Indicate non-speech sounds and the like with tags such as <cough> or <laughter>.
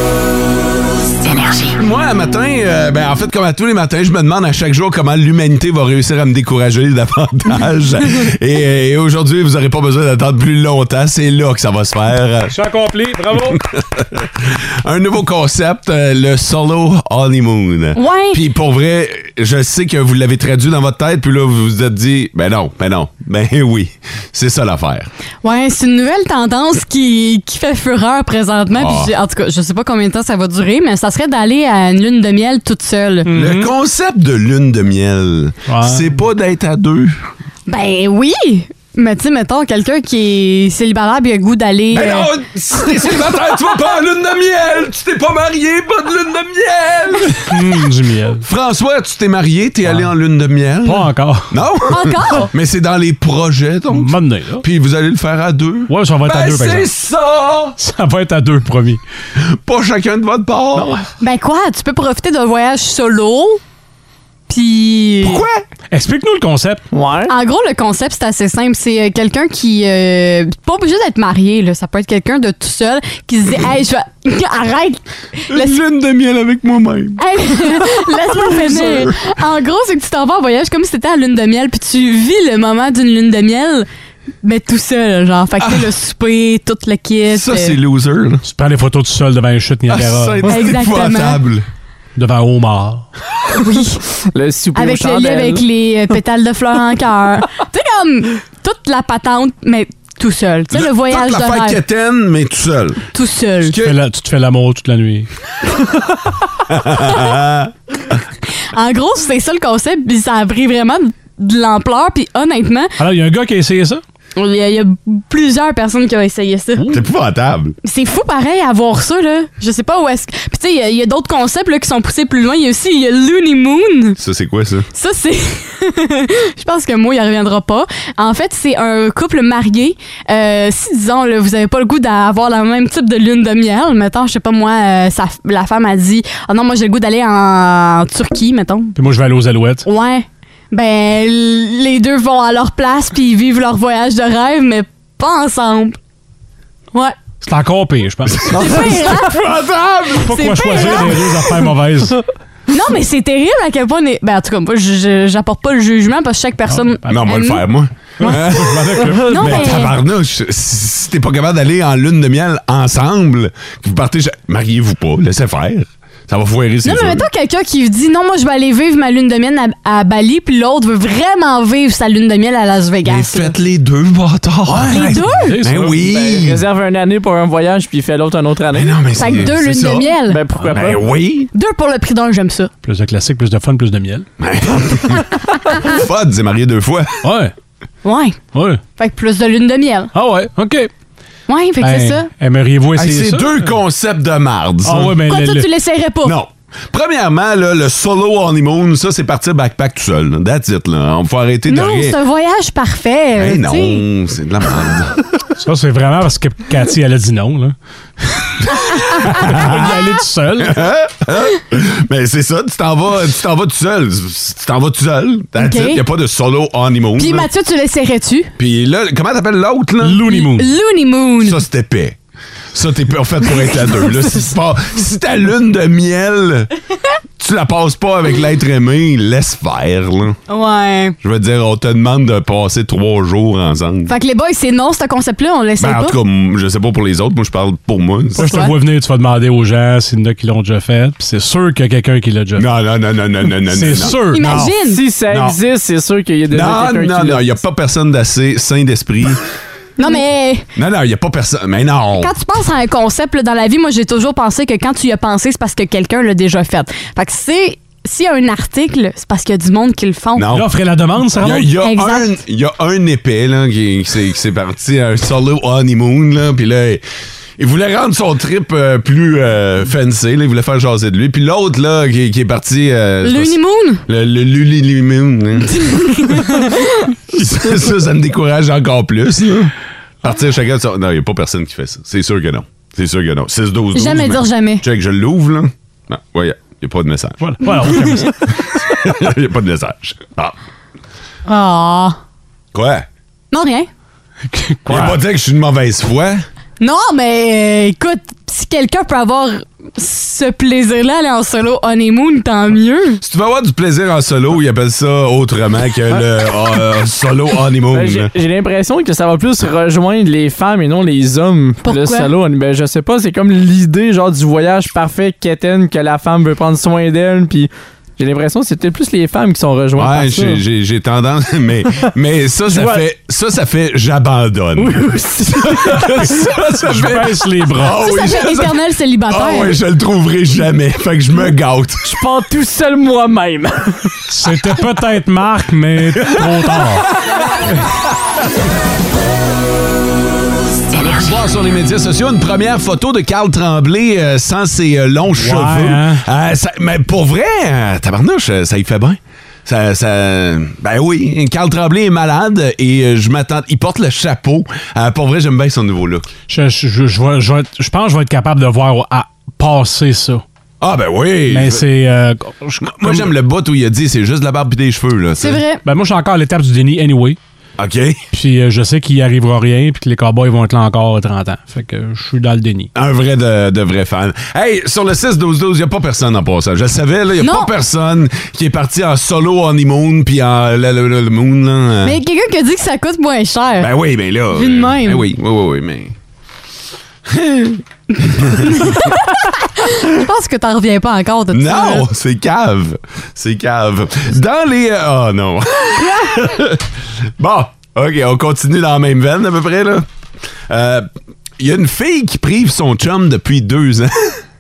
Moi, un matin, euh, ben, en fait, comme à tous les matins, je me demande à chaque jour comment l'humanité va réussir à me décourager <laughs> davantage. et et aujourd'hui, vous n'aurez pas besoin d'attendre plus longtemps. C'est là que ça va se faire. Je suis accompli, bravo! <laughs> Un nouveau concept, euh, le solo honeymoon. Ouais. Puis pour vrai, je sais que vous l'avez traduit dans votre tête, puis là, vous vous êtes dit, ben non, ben non, ben <laughs> oui, c'est ça l'affaire. Ouais, c'est une nouvelle tendance qui, qui fait fureur présentement. Puis Ah. j'ai- en tout cas, je sais pas combien de temps ça va durer, mais ça serait d'aller à une lune de miel toute seule. Le concept de lune de miel, Mhm. Ouais. c'est pas d'être à deux. Ben oui! Mais tu sais, mettons, quelqu'un qui est célibataire et a le goût d'aller. Ben euh, non, si t'es célibataire, tu vas pas en lune de miel! Tu t'es pas marié, pas de lune de miel! Hum, du miel. François, tu t'es marié, t'es allé en lune de miel? Ah. Pas encore. Non? Encore? <laughs> Mais c'est dans les projets, donc. M'en donné, là. Puis vous allez le faire à deux? Ouais, ça va être à Ben deux, par c'est exemple. ça! Ça va être à deux, promis. Pas chacun de votre part! Ben quoi? Tu peux profiter d'un voyage solo. Puis. Pourquoi? Explique-nous le concept. Ouais. En gros, le concept, c'est assez simple. C'est euh, quelqu'un qui. euh, pas obligé d'être marié, là. Ça peut être quelqu'un de tout seul qui se dit Hey, je vais. <laughs> Arrête! Laisse- lune de miel avec moi-même. <laughs> Hey, Laisse-moi finir. En gros, c'est que tu t'en vas en voyage comme si t'étais à lune de miel, puis tu vis le moment d'une lune de miel, mais tout seul, genre. Fait que t'sais, le souper, tout le kit. Ça, euh, c'est loser, là. Tu prends des photos tout seul devant une chute Niagara, Ah, c'est Exactement. épouvantable. devant Omar. oui. Le souper aux Avec le lit, chandelles. avec les euh, pétales de fleurs en cœur. <laughs> Tu sais, comme toute la patente, mais tout seul. Tu sais, le, voyage Toute de l'affaire rêve, quétaine, mais tout seul. tout seul. Tu te fais la- tu te fais l'amour toute la nuit. En gros, c'est ça le concept, puis ça a pris vraiment de l'ampleur, puis honnêtement, Alors, il y a un gars qui a essayé ça. Il y, a, il y a plusieurs personnes qui ont essayé ça. C'est épouvantable. C'est fou pareil à voir ça, là. Je sais pas où est-ce que. Puis tu sais, il y a- il y a, d'autres concepts là, qui sont poussés plus loin. Il y a aussi il y a Looney Moon. Ça, c'est quoi ça? Ça, c'est. <laughs> Je pense que moi, il reviendra pas. En fait, c'est un couple marié. Euh, si, disons, là, vous avez pas le goût d'avoir le même type de lune de miel, mettons, je sais pas, moi, euh, sa- la femme a dit Ah non, moi, j'ai le goût d'aller en, en Turquie, mettons. Puis moi, je vais aller aux Alouettes. Ouais. Ben, l- les deux vont à leur place puis ils vivent leur voyage de rêve, mais pas ensemble. Ouais. <laughs> C'est encore pire, je pense. Pas C'est quoi pire, choisir hein? des deux affaires <laughs> mauvaises. Non, mais c'est terrible à quel point on est. Ben, en tout cas, moi, je- je- j'apporte pas le jugement parce que chaque personne. Ah, non, on va le aime- faire, moi. Non, mais mais- tabarnouche, si si t'es pas capable d'aller en lune de miel ensemble, que vous partez, chez- mariez-vous pas, laissez faire. Ça va foirer, c'est Non, sûr. mais mettons quelqu'un qui dit non, moi, je vais aller vivre ma lune de miel à, à Bali, puis l'autre veut vraiment vivre sa lune de miel à Las Mais Vegas. là. faites les deux, bâtards. Les Ouais. deux? Ben C'est ça. oui. Ben Ben, réserve une année pour un voyage, puis il fait l'autre une autre année. Non, mais Fait c'est- que deux c'est lunes ça. de miel. Ben pourquoi Ben pas? oui. Deux pour le prix d'un, j'aime ça. Plus de classique, plus de fun, plus de miel. Ah. Fod s'est marié deux fois. Ouais, Ouais. ouais. Fait que plus de lune de miel. Ah ouais, OK. Ouais, fait que c'est Ben, ça. Aimeriez-vous Hey, essayer c'est ça? deux concepts de marde. ça. Ah ouais, mais Pourquoi le- toi, le- tu l'essayerais pas? ben, Non. Premièrement, là, le solo honeymoon, ça, c'est partir backpack tout seul. là. That's it. Là. On faut arrêter de Non, rien. c'est un voyage parfait. Ben tu sais. non, c'est de la merde. Ça, c'est vraiment parce que Cathy, elle a dit <laughs> non, là. Elle va y aller tout seul. Mais c'est ça, tu t'en vas, tu t'en vas tout seul. Tu t'en vas tout seul. That's Ok. it. Y a pas de solo honeymoon. Puis là. Mathieu, tu l'essayerais-tu? Puis là, comment t'appelles l'autre, là? Looney Moon. Looney Moon. Ça, c'était paix. Ça, t'es pas fait pour être à deux. Là, si, tu pars- si ta lune de miel, tu la passes pas avec l'être aimé, laisse faire, là. Ouais. Je veux dire, on te demande de passer trois jours ensemble. Fait que les boys, c'est non, ce concept-là, on l'essaie Ben, en pas. tout cas, m- je sais pas pour les autres, moi je parle pour moi. Moi, je te Toi? vois venir, tu vas demander aux gens s'il y en a qui l'ont déjà fait. Puis c'est sûr qu'il y a quelqu'un qui l'a déjà fait. Non, non, non, non, non, non, non. C'est non. sûr. Imagine. Si ça Non. existe, c'est sûr qu'il y a déjà Non, quelqu'un non, qui l'a- non, il n'y a pas personne d'assez sain d'esprit. Non, mais non, non, il n'y a pas personne. Mais non. quand tu penses à un concept là, dans la vie, moi, j'ai toujours pensé que quand tu y as pensé, c'est parce que quelqu'un l'a déjà fait. Fait que c'est. S'il y a un article, c'est parce qu'il y a du monde qui le font. Non. L'offre et la demande, ça Il y a- rentre. il y, a Exact. un- il y a un épais là, qui, qui s'est- qui s'est parti à un solo honeymoon. Là, puis là, il- il voulait rendre son trip euh, plus euh, fancy. Là, il voulait faire jaser de lui. Puis l'autre là, qui, qui est parti. euh, je sais pas si- Looney Moon? Le, le Lululimoon, <laughs> hein. ça, ça, ça me décourage encore plus. là. Partir chacun de son... Non, il n'y a pas personne qui fait ça. C'est sûr que non. C'est sûr que non. 6, 12, 12. Jamais mais- dire jamais. Check, je l'ouvre, là. Non, voyez, il n'y a pas de message. <laughs> Voilà, voilà, on ferme ça. Il n'y a pas de message. Ah. Ah. Quoi? Non, rien. Il a pas dit que je suis une mauvaise foi. Non, mais euh, écoute, si quelqu'un peut avoir ce plaisir-là, aller en solo honeymoon, tant mieux. Si tu veux avoir du plaisir en solo, ils appellent ça autrement que le euh, solo honeymoon. Ben, j'ai- là. J'ai l'impression que ça va plus rejoindre les femmes et non les hommes. Pourquoi? Le solo, ben, je sais pas, c'est comme l'idée genre du voyage parfait quétaine que la femme veut prendre soin d'elle, puis j'ai l'impression que c'est peut-être plus les femmes qui sont rejointes par Ouais, ça. j'ai- j'ai j'ai tendance, <laughs> mais, mais ça, ça vois- fait, ça, ça fait j'abandonne. <laughs> <laughs> Ça, je baisse les bras. Ah oui, ça, ça fait éternel célibataire. Ah ouais, je le trouverai jamais. Fait que je me gâte. Je pars tout seul moi-même. C'était peut-être Marc, mais trop tard. Je vois sur les médias sociaux une première photo de Carl Tremblay euh, sans ses euh, longs cheveux. hein? Euh, ça- mais pour vrai, euh, tabarnouche, euh, ça y fait bien. Ça, ça- ben oui, Carl Tremblay est malade et euh, je m'attends. Il porte le chapeau. Euh, pour vrai, j'aime bien son nouveau look. Je, je, je, je vais- je vais être- je pense que je vais être capable de voir à passer ça. Ah ben oui. Mais c'est. euh, je- Moi, j'aime le bout où il a dit c'est juste de la barbe et des cheveux. là. C'est vrai. Ben, moi, je suis encore à l'étape du déni anyway. OK. Puis euh, je sais qu'il n'y arrivera rien, puis que les cowboys vont être là encore à 30 ans. Fait que euh, je suis dans le déni. Un vrai de, de vrai fan. Hey, sur le 6-12-12, il n'y a pas personne en passant. Je le savais, il n'y a Non. pas personne qui est parti en solo honeymoon puis en le, le- le- le moon. Là. Mais quelqu'un qui a dit que ça coûte moins cher. Ben oui, mais là. Vu de euh, même. Ben oui, oui, oui, oui, mais. Je pense que t'en reviens pas encore de tout ça. là. Ben. Non, c'est cave. C'est cave. Dans les. Oh <laughs> non. bon, OK, on continue dans la même veine à peu près, là. Euh, Il y a une fille qui prive son chum depuis deux ans.